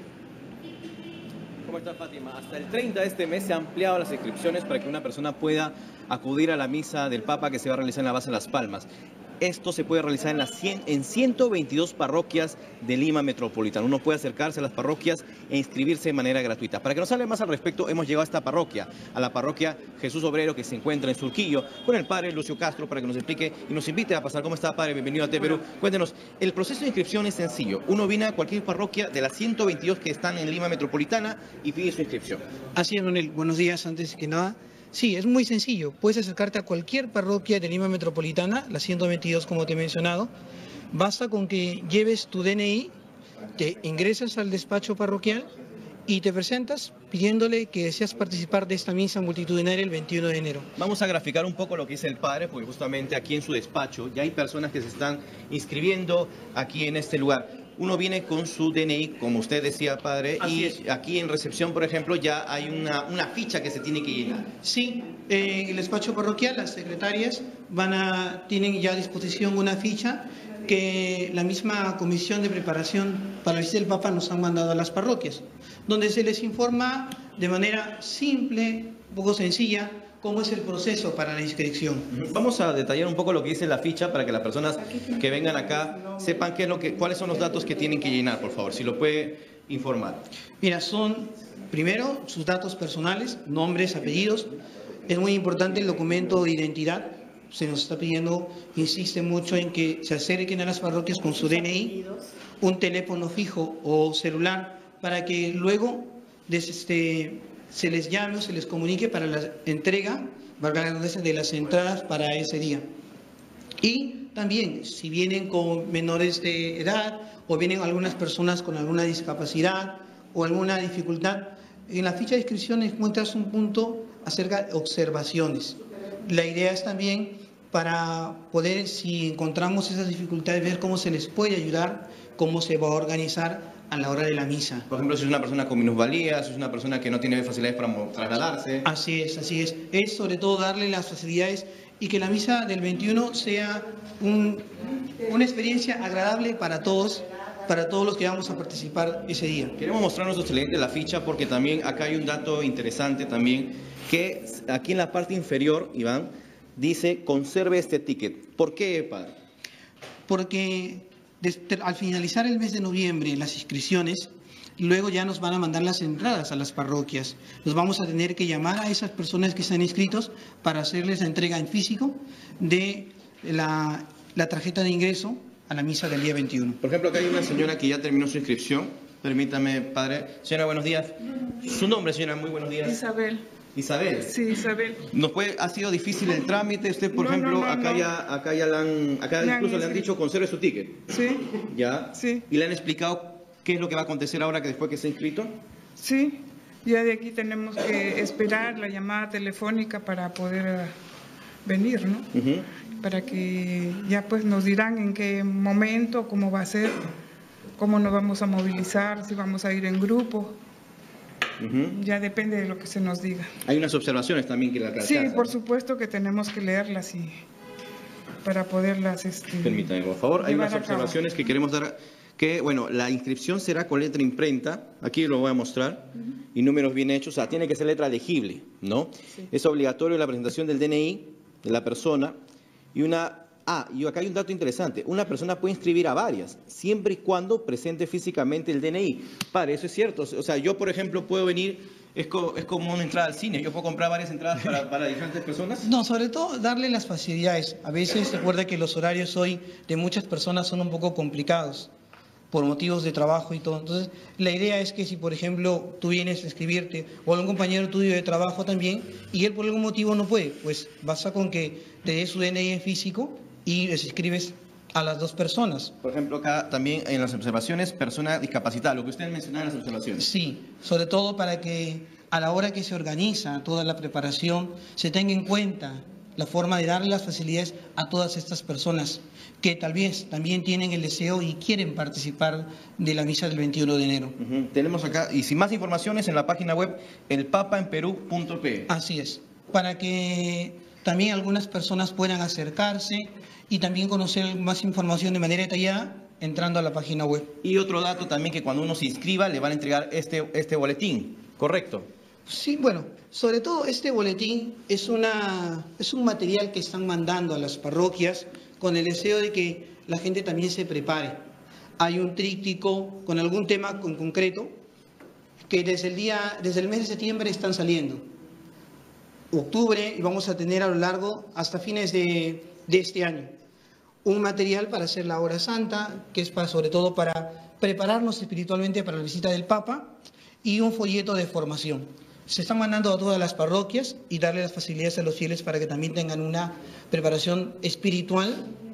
¿Cómo estás, Fátima? Hasta el 30 de este mes se han ampliado las inscripciones para que una persona pueda acudir a la misa del Papa que se va a realizar en la base de Las Palmas. Esto se puede realizar en, las 100, en 122 parroquias de Lima Metropolitana. Uno puede acercarse a las parroquias e inscribirse de manera gratuita. Para que nos hable más al respecto, hemos llegado a esta parroquia, a la parroquia Jesús Obrero, que se encuentra en Surquillo, con el padre Lucio Castro, para que nos explique y nos invite a pasar. ¿Cómo está, padre? Bienvenido a Perú. Cuéntenos, el proceso de inscripción es sencillo. Uno viene a cualquier parroquia de las 122 que están en Lima Metropolitana y pide su inscripción. Así es, Manuel. Buenos días, antes que nada. Sí, es muy sencillo. Puedes acercarte a cualquier parroquia de Lima Metropolitana, la 122 como te he mencionado. Basta con que lleves tu DNI, te ingresas al despacho parroquial y te presentas pidiéndole que deseas participar de esta misa multitudinaria el 21 de enero. Vamos a graficar un poco lo que dice el padre, porque justamente aquí en su despacho ya hay personas que se están inscribiendo aquí en este lugar uno viene con su DNI, como usted decía, padre, y aquí en recepción, por ejemplo, ya hay una, una ficha que se tiene que llenar. Sí, eh, en el despacho parroquial las secretarias van a, tienen ya a disposición una ficha que la misma comisión de preparación para el visita del Papa nos han mandado a las parroquias, donde se les informa de manera simple, un poco sencilla, cómo es el proceso para la inscripción. Vamos a detallar un poco lo que dice la ficha para que las personas que vengan acá sepan qué es lo que, cuáles son los datos que tienen que llenar, por favor, si lo puede informar. Mira, son primero sus datos personales, nombres, apellidos. Es muy importante el documento de identidad. Se nos está pidiendo, insiste mucho en que se acerquen a las parroquias con su DNI, un teléfono fijo o celular, para que luego desde este, se les llame o se les comunique para la entrega, de las entradas para ese día. Y también, si vienen con menores de edad o vienen algunas personas con alguna discapacidad o alguna dificultad, en la ficha de inscripción encuentras un punto acerca de observaciones. La idea es también para poder, si encontramos esas dificultades, ver cómo se les puede ayudar, cómo se va a organizar a la hora de la misa. Por ejemplo, si es una persona con minusvalía, si es una persona que no tiene facilidades para trasladarse. Así es, así es. Es sobre todo darle las facilidades y que la misa del 21 sea una experiencia agradable para todos, para todos los que vamos a participar ese día. Queremos mostrar nuestros de la ficha porque también acá hay un dato interesante también, que aquí en la parte inferior, Iván, dice conserve este ticket. ¿Por qué, padre? Porque al finalizar el mes de noviembre las inscripciones, luego ya nos van a mandar las entradas a las parroquias. Nos vamos a tener que llamar a esas personas que están inscritos para hacerles la entrega en físico de la, la tarjeta de ingreso a la misa del día 21. Por ejemplo, acá hay una señora que ya terminó su inscripción. Permítame, padre. Señora, buenos días. Su nombre, señora, muy buenos días. Isabel. Isabel. Sí, Isabel. ¿Nos puede, ¿Ha sido difícil el trámite? Usted, por ejemplo, acá, Ya, acá ya le han, acá incluso le han dicho conserve su ticket. Sí. ¿Ya? Sí. ¿Y le han explicado qué es lo que va a acontecer ahora que después que se ha inscrito? Sí. Ya de aquí tenemos que esperar la llamada telefónica para poder eh, venir, ¿no? Para que ya pues nos dirán en qué momento, cómo va a ser, cómo nos vamos a movilizar, si vamos a ir en grupo. Ya depende de lo que se nos diga. Hay unas observaciones también que la Sí, por supuesto que tenemos que leerlas y para poderlas... Este, Permítame, por favor. Hay unas observaciones que queremos dar que, bueno, la inscripción será con letra imprenta, aquí lo voy a mostrar, y números bien hechos, o sea, tiene que ser letra legible, ¿no? Es obligatorio la presentación del DNI de la persona y una Ah, y acá hay un dato interesante. Una persona puede inscribir a varias, siempre y cuando presente físicamente el DNI. Padre, eso es cierto. O sea, yo, por ejemplo, puedo venir, es, es como una entrada al cine. ¿Yo puedo comprar varias entradas para, para, diferentes personas? No, sobre todo darle las facilidades. A veces recuerda que los horarios hoy de muchas personas son un poco complicados por motivos de trabajo y todo. Entonces, la idea es que si, por ejemplo, tú vienes a escribirte o algún compañero tuyo de trabajo también y él por algún motivo no puede, pues basta con que te dé su DNI en físico y les escribes a las dos personas. Por ejemplo, acá también en las observaciones, persona discapacitada, lo que usted mencionaba en las observaciones. Sí, sobre todo para que a la hora que se organiza toda la preparación se tenga en cuenta la forma de darle las facilidades a todas estas personas que tal vez también tienen el deseo y quieren participar de la misa del 21 de enero. Tenemos acá, y sin más informaciones, en la página web elpapaenperú.pe. Así es, para que también algunas personas puedan acercarse y también conocer más información de manera detallada entrando a la página web. Y otro dato también que cuando uno se inscriba le van a entregar este, este boletín, ¿correcto? Sí, bueno, sobre todo este boletín es, una, es un material que están mandando a las parroquias con el deseo de que la gente también se prepare. Hay un tríptico con algún tema con concreto que desde el, día, desde el mes de septiembre están saliendo. Octubre y vamos a tener a lo largo hasta fines de, de este año un material para hacer la hora santa, que es para, sobre todo para prepararnos espiritualmente para la visita del Papa, y un folleto de formación. Se están mandando a todas las parroquias y darle las facilidades a los fieles para que también tengan una preparación espiritual